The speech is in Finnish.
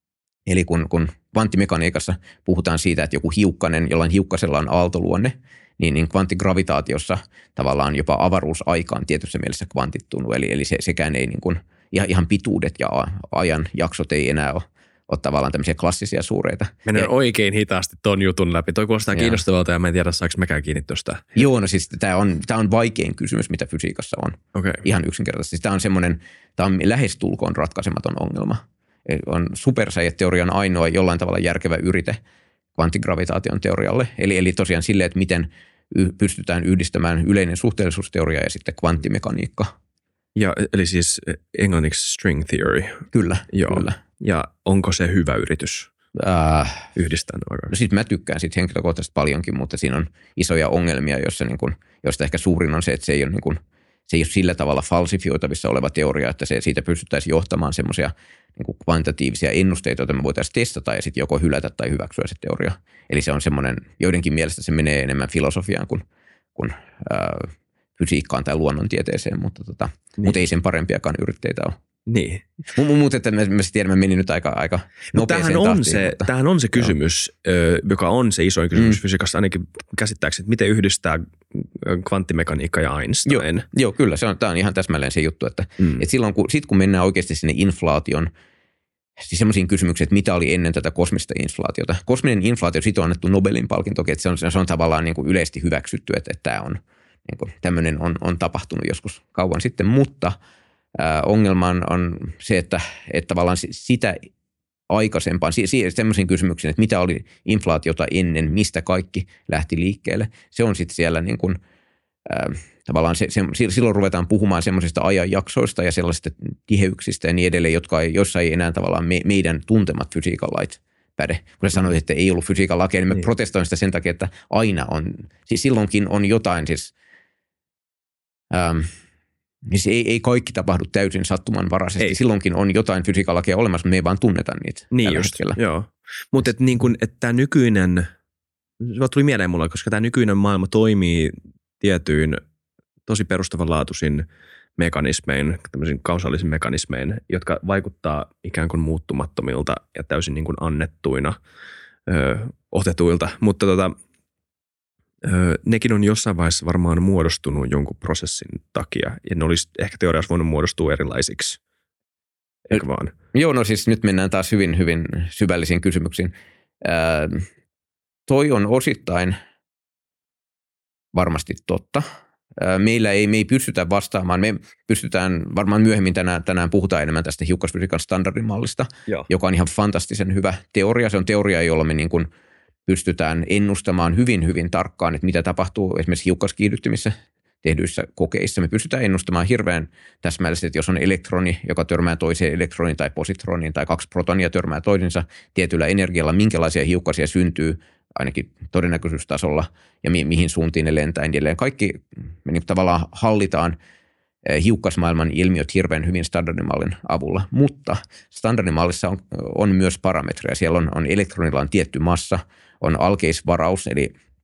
Eli kun, kun kvanttimekaniikassa puhutaan siitä, että joku hiukkanen, jollain hiukkasella on aaltoluonne, niin, niin kvanttigravitaatiossa tavallaan jopa avaruusaika on tietyssä mielessä kvantittunut. Eli, eli se, sekään ei niin kuin, ihan, ihan pituudet ja ajan jaksot ei enää ole ole tavallaan tämmöisiä klassisia suureita. Menen ja, oikein hitaasti ton jutun läpi. Toi kuulostaa ja. kiinnostavalta ja mä en tiedä, saako mekään kiinni tuosta. Joo, no siis tämä on, tää on vaikein kysymys, mitä fysiikassa on. Okay. Ihan yksinkertaisesti. Siis tämä on semmoinen, tämä on lähestulkoon ratkaisematon ongelma. On supersäijäteorian ainoa jollain tavalla järkevä yrite kvanttigravitaation teorialle. Eli, eli tosiaan sille, että miten pystytään yhdistämään yleinen suhteellisuusteoria ja sitten kvanttimekaniikka. Ja, eli siis englanniksi string theory. Kyllä, Joo. kyllä. Ja onko se hyvä yritys äh, yhdistää ne No sit mä tykkään siitä henkilökohtaisesti paljonkin, mutta siinä on isoja ongelmia, joissa, niin kun, ehkä suurin on se, että se ei ole, niin kun, se ei ole sillä tavalla falsifioitavissa oleva teoria, että se, siitä pystyttäisiin johtamaan semmoisia niin kvantitatiivisia ennusteita, joita me voitaisiin testata ja sitten joko hylätä tai hyväksyä se teoria. Eli se on semmoinen, joidenkin mielestä se menee enemmän filosofiaan kuin, kuin äh, fysiikkaan tai luonnontieteeseen, mutta, tota, niin. mutta ei sen parempiakaan yritteitä ole. Niin. Mutta että mä, mä tiedän, mä menin nyt aika, aika no, tämähän on, tahtiin, se, mutta, tämähän on se kysymys, ö, joka on se isoin kysymys mm. fysiikassa, ainakin käsittääkseni, että miten yhdistää kvanttimekaniikka ja Einstein. Joo, joo kyllä, se on, tämä on ihan täsmälleen se juttu, että, mm. että silloin kun, sit kun mennään oikeasti sinne inflaation, siis semmoisiin kysymyksiin, että mitä oli ennen tätä kosmista inflaatiota. Kosminen inflaatio, siitä on annettu Nobelin palkinto, että se on, se on tavallaan niin kuin yleisesti hyväksytty, että, että tämä on, niin kuin, tämmöinen on, on tapahtunut joskus kauan sitten, mutta – ongelma on, se, että, että tavallaan sitä aikaisempaan, semmoisiin kysymyksiin, että mitä oli inflaatiota ennen, mistä kaikki lähti liikkeelle. Se on sitten siellä niin kuin, tavallaan se, se, silloin ruvetaan puhumaan semmoisista ajanjaksoista ja sellaisista tiheyksistä ja niin edelleen, jotka ei, jossa ei enää tavallaan me, meidän tuntemat fysiikan lait päde. Kun sä sanoit, että ei ollut fysiikan lakeja, niin mä niin. protestoin sitä sen takia, että aina on, siis silloinkin on jotain siis, ähm, niin se ei, ei kaikki tapahdu täysin sattumanvaraisesti. Ei. Silloinkin on jotain fysiikalakia olemassa, mutta me ei vaan tunneta niitä niin tällä just, hetkellä. Joo. Mutta että niin että tämä nykyinen, se tuli mieleen mulle, koska tämä nykyinen maailma toimii tietyin tosi perustavanlaatuisin mekanismein, tämmöisin kausallisin mekanismein, jotka vaikuttaa ikään kuin muuttumattomilta ja täysin niin kuin annettuina ö, otetuilta. Mutta tota, nekin on jossain vaiheessa varmaan muodostunut jonkun prosessin takia, ja ne olisi ehkä teoriassa voinut muodostua erilaisiksi. Eikö vaan? Joo, no siis nyt mennään taas hyvin, hyvin syvällisiin kysymyksiin. Öö, toi on osittain varmasti totta. Öö, meillä ei, me ei pystytä vastaamaan. Me pystytään, varmaan myöhemmin tänään, tänään puhutaan enemmän tästä hiukkasfysiikan standardimallista, Joo. joka on ihan fantastisen hyvä teoria. Se on teoria, jolla me niin kuin – pystytään ennustamaan hyvin, hyvin tarkkaan, että mitä tapahtuu esimerkiksi hiukkaskiihdyttimissä tehdyissä kokeissa. Me pystytään ennustamaan hirveän täsmällisesti, että jos on elektroni, joka törmää toiseen elektroniin tai positroniin tai kaksi protonia törmää toisensa tietyllä energialla, minkälaisia hiukkasia syntyy ainakin todennäköisyystasolla ja mi- mihin suuntiin ne lentää edelleen. Kaikki me niin tavallaan hallitaan hiukkasmaailman ilmiöt hirveän hyvin standardimallin avulla, mutta standardimallissa on, on myös parametreja. Siellä on, on elektronilla on tietty massa – on alkeisvaraus, eli